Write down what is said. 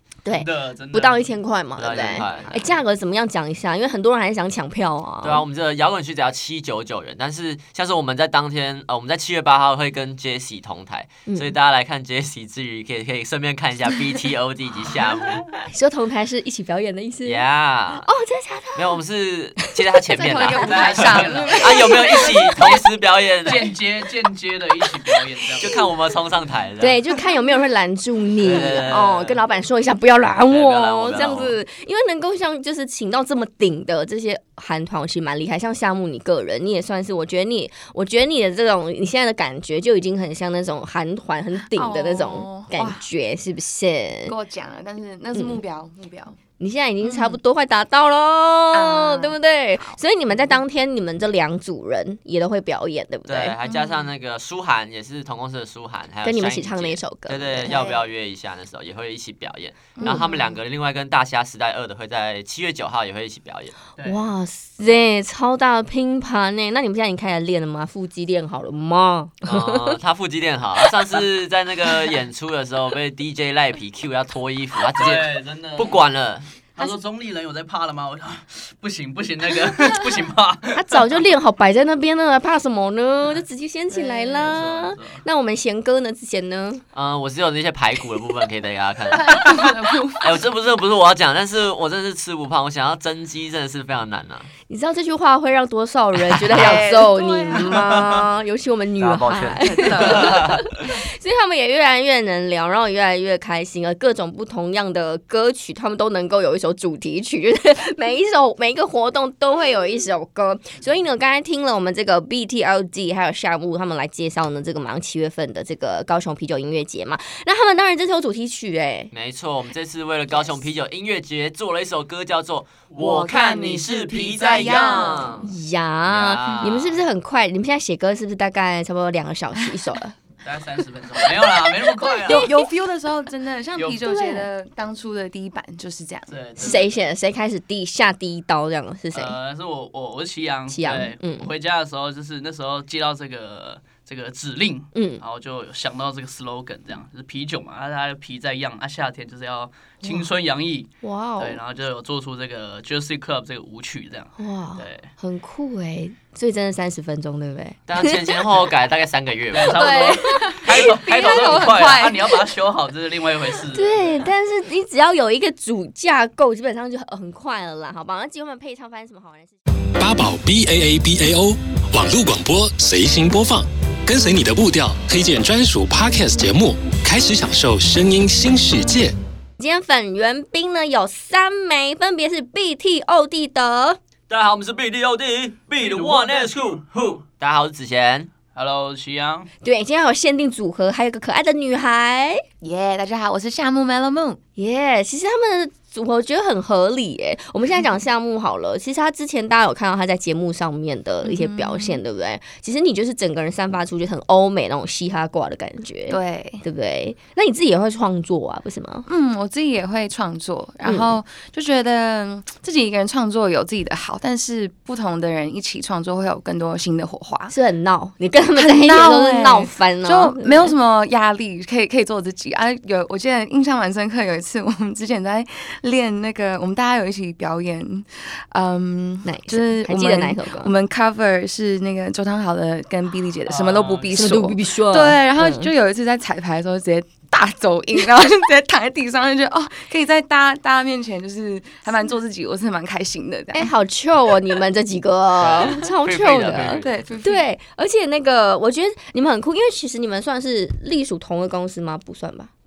对真，的真的不到一千块嘛，不对到不一对？千块。哎，价格怎么样？讲一下，因为很多人还是想抢票啊。对啊，我，们这个摇滚区只要七九九元，但是像是我们在当天，呃，我们在七月八号会跟 Jesse 同台，嗯所以大家来看 Jesse 之余，可以可以顺便看 一下 BTOD 以及夏目说同台是一起表演的意思。 ，Yeah，哦，真的假的？没有，我们是接在他前 面在同一个舞啦，台上 啊，有没有一起同时表演？ 间接间接的一起表演这样，就看我们冲上台了。对，就看有没有人会拦住你对对对对哦，跟老板说一下不要拦对不要拦我我这不要样拦我子，因为能够像就是请到这么顶的这些韩团，我其实蛮厉害。像夏木你个人，你也算是，我觉得你，我觉得你的这种你现在的感觉就已经很像那种韩团很顶的那种哦感觉，是不是？跟我讲了，但是那是目标，目标。你现在已经差不多快达到喽，嗯啊对不对？所以你们在当天，你们这两组人也都会表演，对不对，还加上那个舒涵，也是同公司的舒涵，还嗯有跟你们一山起影唱姐那一首歌，对对，对要不要约一下？那时候也会一起表演。然后他嗯们两个另外跟大虾时代二的会在七月九号也会一起表演。对哇塞，超大的拼盘呢！那你们现在已经开始练了吗？腹肌练好了 吗？嗯，他腹肌练好，他上次在那个演出的时候被 DJ 赖皮 Q 要脱衣服，他直接对，真的不管了，他说中立人有在怕了吗？我说啊 不行不行，那个不行怕。他早就练好摆在那边了，怕什么呢？就直接掀起来没啦错没错。那我们贤哥呢？之前呢？嗯，我只有那些排骨的部分可以带给大家 看。的部分哎、我这不是不是我要讲，但是我真的是吃不胖，我想要增肌真的是非常难啊。你知道这句话会让多少人觉 得想揍你吗？尤其我们女大家抱孩歉，哎啊真的，所以他们也越来越能聊，然后也越来越开心了。呃各种不同样的歌曲，他们都能够有一首主题曲，就是每一首每一个活动都会有一首歌。所以呢，刚才听了我们这个 BTLG 还有夏木他们来介绍呢，这个马上七月份的这个高雄啤酒音乐节嘛。那他们当然这首主题曲哎、没错，我们这次为了高雄啤酒音乐节做了一首歌，叫做《我看你是皮在样》。 呀呀，你们是不是很快？你们现在写歌是不是大概差不多两个小时一首了？大概三十分钟，没有啦，没那么快啊。有有 feel 的时候，真的像有啤酒节的当初的第一版就是这样。对，是谁写的？谁开始第下第一刀这样的？是谁？呃，是我我我是祁阳，祁阳对，嗯回家的时候就是那时候接到这个这个指令，嗯，然后就有想到这个 slogan，这样就是啤酒嘛，啊，它的啤在样，啊，夏天就是要青春洋溢，哇哦对，，然后就有做出这个 Jersey Club 这个舞曲这样，哇，对，很酷哎！所以真的三十分钟，对不对？但啊 前前后后改了大概三个 月吧对，。差不多，开 头开头都很快啊，啊你要把它修好，这是另外一回事。对，但是你只要有一个主架构，基本上就很很快了啦，好吧？那今天我们配唱发生什么好玩的事情？八宝 B A A B A O 网络广播随心播放，跟随你的步调，推荐专属 Podcast 节目，开始享受声音新世界。今天粉圆冰呢有三枚，分别是 BTOD 的，大家好，我们是 B D O D B 的 One and Two Who。大家好，我是子贤。 Hello，祁阳，对，今天还有限定组合，还有一个可爱的女孩。耶，大家好，我是夏木 Melo Moon。耶其实他们的组合我觉得很合理耶。我们现在讲项目好嗯了，其实他之前大家有看到他在节目上面的一些表嗯现，对不对？其实你就是整个人散发出就是很欧美那种嘻哈挂的感觉，对，对不对？那你自己也会创作啊，不是吗？嗯，我自己也会创作，然后就觉得嗯自己一个人创作有自己的好，但是不同的人一起创作会有更多新的火花，是很闹，你跟他们在一起啊很闹都是耶闹翻哦了、就没有什么压力，可以可以做自己啊。有，我记得印象蛮深刻，有一次我们之前在练那个，我们大家有一起表演，嗯，哪一首就是还我记得们哪一首歌我们 cover 是那个周汤豪的跟 Billy 姐的，什么都不必哦什么说，都不必说。对，然后嗯就有一次在彩排的时候直接大走 音，然后就直接躺在地上，就觉得哦，可以在大家大家面前就是还蛮做自己，我是蛮开心的这哎、样。好 c 哦，你们这几个哦超 c 配配的配的配。对对对，哎对，而且那个，我觉得你们很酷，因为其实你们算是隶属同一个公司吗？不算吧？